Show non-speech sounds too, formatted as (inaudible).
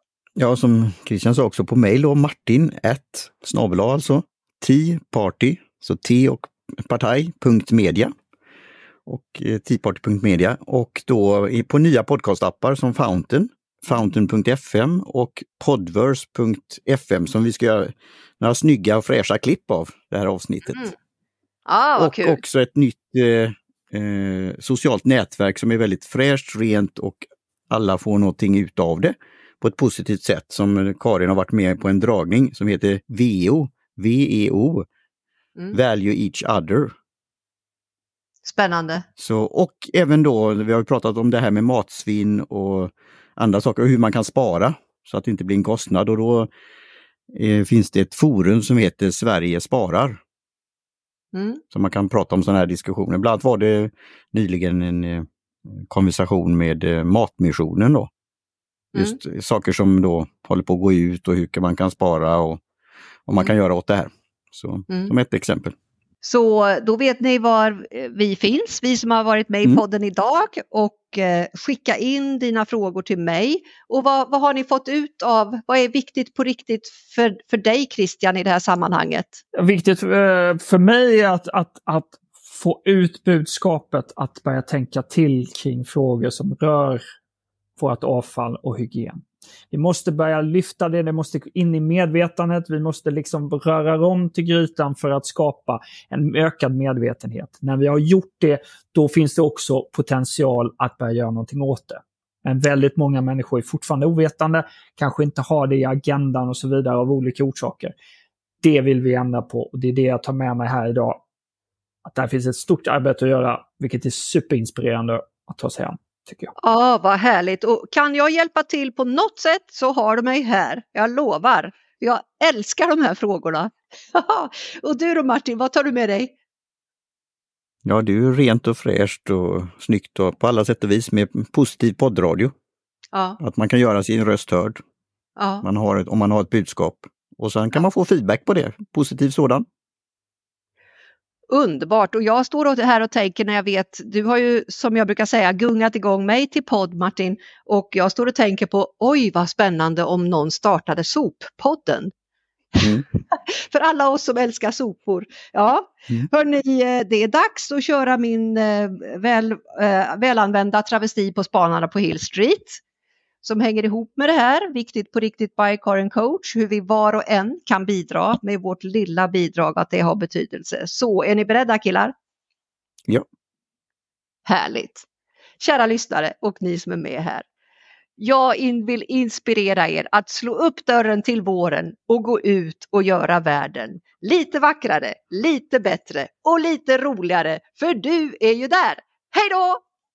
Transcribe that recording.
Ja, som Christian sa också på mejl då, martin 1 snabel alltså, party så t och partaj.media och eh, teaparty.media och då på nya podcastappar som Fountain, fountain.fm och podverse.fm som vi ska göra några snygga och fräscha klipp av det här avsnittet. Mm. Ah, vad och kul! också ett nytt eh, eh, socialt nätverk som är väldigt fräscht, rent och alla får någonting utav det på ett positivt sätt. Som Karin har varit med på en dragning som heter VO, VEO. Mm. Value each other. Spännande. Så, och även då, vi har pratat om det här med matsvinn och andra saker, och hur man kan spara så att det inte blir en kostnad. Och då eh, finns det ett forum som heter Sverige sparar. Mm. Så man kan prata om sådana här diskussioner. Bland annat var det nyligen en eh, konversation med eh, Matmissionen. Då. Just mm. saker som då håller på att gå ut och hur man kan spara och vad man mm. kan göra åt det här. Så, mm. Som ett exempel. Så då vet ni var eh, vi finns, vi som har varit med i mm. podden idag och eh, skicka in dina frågor till mig. Och vad, vad, har ni fått ut av, vad är viktigt på riktigt för, för dig Christian i det här sammanhanget? Viktigt eh, för mig är att, att, att få ut budskapet att börja tänka till kring frågor som rör vårt avfall och hygien. Vi måste börja lyfta det, det måste in i medvetandet, vi måste liksom röra om till grytan för att skapa en ökad medvetenhet. När vi har gjort det, då finns det också potential att börja göra någonting åt det. Men väldigt många människor är fortfarande ovetande, kanske inte har det i agendan och så vidare av olika orsaker. Det vill vi ändra på och det är det jag tar med mig här idag. Att där finns ett stort arbete att göra, vilket är superinspirerande att ta sig an tycker jag. Ja, vad härligt. Och kan jag hjälpa till på något sätt så har du mig här. Jag lovar. Jag älskar de här frågorna. (laughs) och du då Martin, vad tar du med dig? Ja, det är ju rent och fräscht och snyggt och på alla sätt och vis med positiv poddradio. Ja. Att man kan göra sin röst hörd. Ja. Man har ett, om man har ett budskap. Och sen kan man få feedback på det, positiv sådan. Underbart och jag står här och tänker när jag vet, du har ju som jag brukar säga gungat igång mig till podd Martin och jag står och tänker på oj vad spännande om någon startade soppodden. Mm. (laughs) För alla oss som älskar sopor. Ja, mm. hörni, eh, det är dags att köra min eh, väl, äh, välanvända travesti på Spanarna på Hill Street som hänger ihop med det här, Viktigt på riktigt by Karin Coach, hur vi var och en kan bidra med vårt lilla bidrag, att det har betydelse. Så är ni beredda killar? Ja. Härligt! Kära lyssnare och ni som är med här. Jag in vill inspirera er att slå upp dörren till våren och gå ut och göra världen lite vackrare, lite bättre och lite roligare. För du är ju där! Hej då!